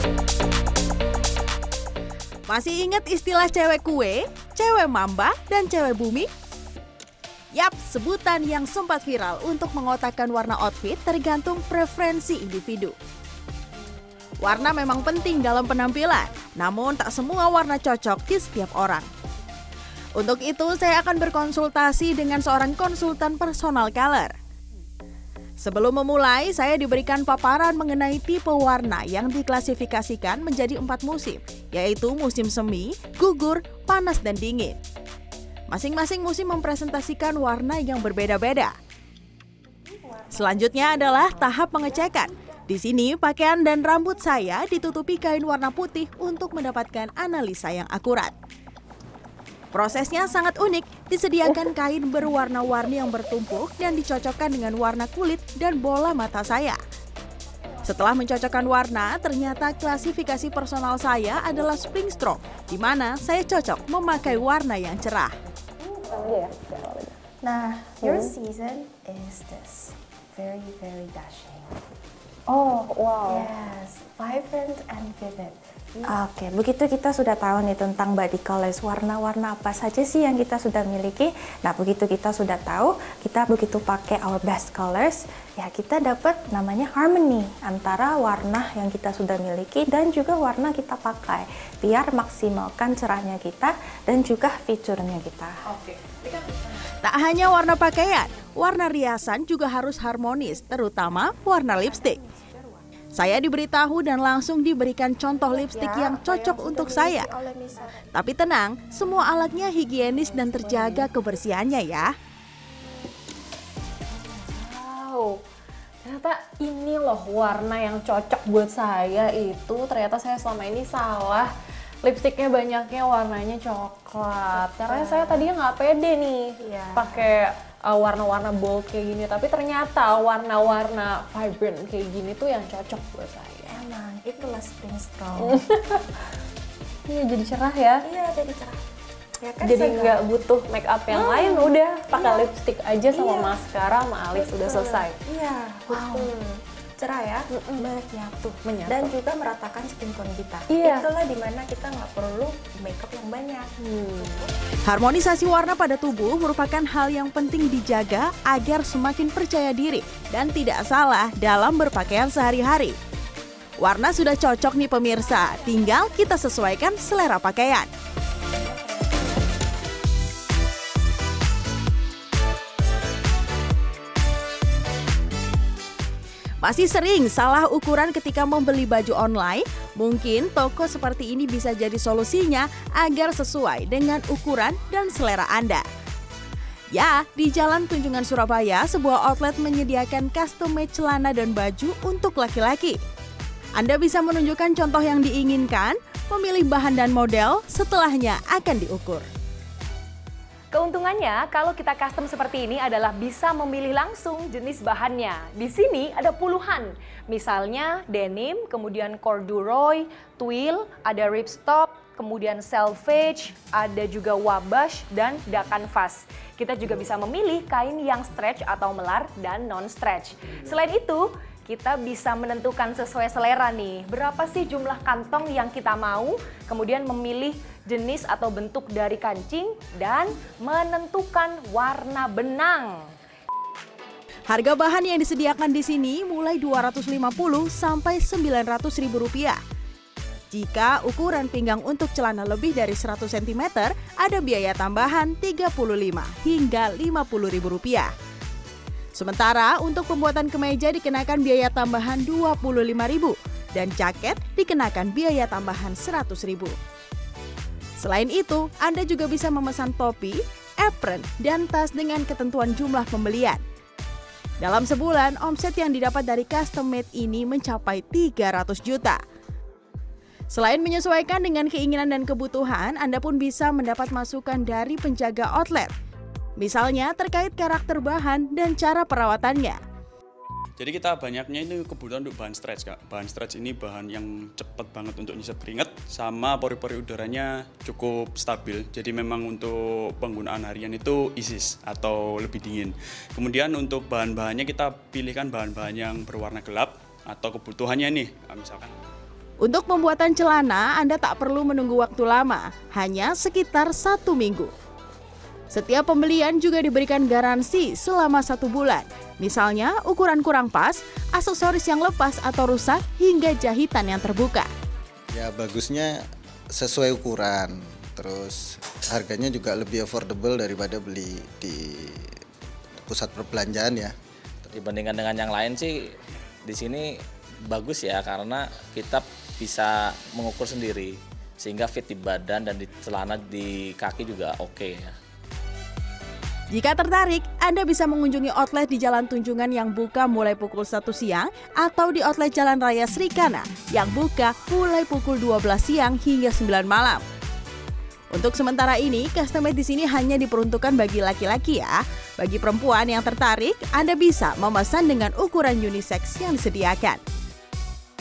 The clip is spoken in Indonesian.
Masih ingat istilah cewek kue, cewek mamba, dan cewek bumi? Yap, sebutan yang sempat viral untuk mengotakkan warna outfit tergantung preferensi individu. Warna memang penting dalam penampilan, namun tak semua warna cocok di setiap orang. Untuk itu, saya akan berkonsultasi dengan seorang konsultan personal color. Sebelum memulai, saya diberikan paparan mengenai tipe warna yang diklasifikasikan menjadi empat musim, yaitu musim semi, gugur, panas, dan dingin. Masing-masing musim mempresentasikan warna yang berbeda-beda. Selanjutnya adalah tahap pengecekan, di sini, pakaian dan rambut saya ditutupi kain warna putih untuk mendapatkan analisa yang akurat. Prosesnya sangat unik, disediakan kain berwarna-warni yang bertumpuk dan dicocokkan dengan warna kulit dan bola mata saya. Setelah mencocokkan warna, ternyata klasifikasi personal saya adalah spring strong, di mana saya cocok memakai warna yang cerah. Nah, your season is this. Very, very dashing. Oh, wow. Yes, vibrant and vivid. Oke, begitu kita sudah tahu nih tentang body colors, warna-warna apa saja sih yang kita sudah miliki. Nah, begitu kita sudah tahu, kita begitu pakai our best colors, ya kita dapat namanya harmony antara warna yang kita sudah miliki dan juga warna kita pakai, biar maksimalkan cerahnya kita dan juga fiturnya kita. Oke. Tak hanya warna pakaian, warna riasan juga harus harmonis, terutama warna lipstick. Saya diberitahu dan langsung diberikan contoh lipstick yang cocok untuk saya. Tapi tenang, semua alatnya higienis dan terjaga kebersihannya ya. Wow, ternyata ini loh warna yang cocok buat saya itu. Ternyata saya selama ini salah. Lipstiknya banyaknya warnanya coklat. Karena saya tadinya nggak pede nih Iya. pakai uh, warna-warna bold kayak gini. Tapi ternyata warna-warna vibrant kayak gini tuh yang cocok buat saya. Emang, itulah spring strong. Iya jadi cerah ya. Iya, jadi cerah. Ya kan, Jadi nggak butuh make up yang lain, udah pakai Iya. lipstick aja sama Iya. maskara sama alis udah selesai. Iya, betul. Cerah ya, menyatu. Menyatu. Dan juga meratakan skin tone kita. Iya. Itulah di mana kita nggak perlu makeup yang banyak. Hmm. Harmonisasi warna pada tubuh merupakan hal yang penting dijaga agar semakin percaya diri dan tidak salah dalam berpakaian sehari-hari. Warna sudah cocok nih pemirsa, tinggal kita sesuaikan selera pakaian. Masih sering salah ukuran ketika membeli baju online? Mungkin toko seperti ini bisa jadi solusinya agar sesuai dengan ukuran dan selera Anda. Ya, di Jalan Tunjungan Surabaya, sebuah outlet menyediakan custom made celana dan baju untuk laki-laki. Anda bisa menunjukkan contoh yang diinginkan, memilih bahan dan model, setelahnya akan diukur. Keuntungannya, kalau kita custom seperti ini adalah bisa memilih langsung jenis bahannya. Di sini ada puluhan, misalnya denim, kemudian corduroy, twill, ada ripstop, kemudian selvage, ada juga wabash, dan da canvas. Kita juga bisa memilih kain yang stretch atau melar dan non-stretch. Selain itu, kita bisa menentukan sesuai selera nih, berapa sih jumlah kantong yang kita mau, kemudian memilih jenis atau bentuk dari kancing, dan menentukan warna benang. Harga bahan yang disediakan di sini mulai 250 sampai 900 ribu rupiah. Jika ukuran pinggang untuk celana lebih dari 100 cm, ada biaya tambahan 35 hingga 50 ribu rupiah. Sementara untuk pembuatan kemeja dikenakan biaya tambahan 25 ribu dan jaket dikenakan biaya tambahan 100 ribu. Selain itu, Anda juga bisa memesan topi, apron, dan tas dengan ketentuan jumlah pembelian. Dalam sebulan, omset yang didapat dari custom made ini mencapai 300 juta. Selain menyesuaikan dengan keinginan dan kebutuhan, Anda pun bisa mendapat masukan dari penjaga outlet. Misalnya terkait karakter bahan dan cara perawatannya. Jadi kita banyaknya itu kebutuhan untuk bahan stretch kak. Bahan stretch ini bahan yang cepat banget untuk nyisap keringet, sama pori-pori udaranya cukup stabil. Jadi memang untuk penggunaan harian itu ISIS atau lebih dingin. Kemudian untuk bahan-bahannya kita pilihkan bahan-bahan yang berwarna gelap atau kebutuhannya nih, misalkan. Untuk pembuatan celana, Anda tak perlu menunggu waktu lama, hanya sekitar satu minggu. Setiap pembelian juga diberikan garansi selama satu bulan. Misalnya ukuran kurang pas, aksesoris yang lepas atau rusak, hingga jahitan yang terbuka. Ya bagusnya sesuai ukuran, terus harganya juga lebih affordable daripada beli di pusat perbelanjaan ya. Dibandingkan dengan yang lain sih di sini bagus ya karena kita bisa mengukur sendiri sehingga fit di badan dan di celana di kaki juga oke okay ya. Jika tertarik, Anda bisa mengunjungi outlet di Jalan Tunjungan yang buka mulai pukul 1 siang atau di outlet Jalan Raya Srikana yang buka mulai pukul 12 siang hingga 9 malam. Untuk sementara ini, custom di sini hanya diperuntukkan bagi laki-laki ya. Bagi perempuan yang tertarik, Anda bisa memesan dengan ukuran unisex yang disediakan.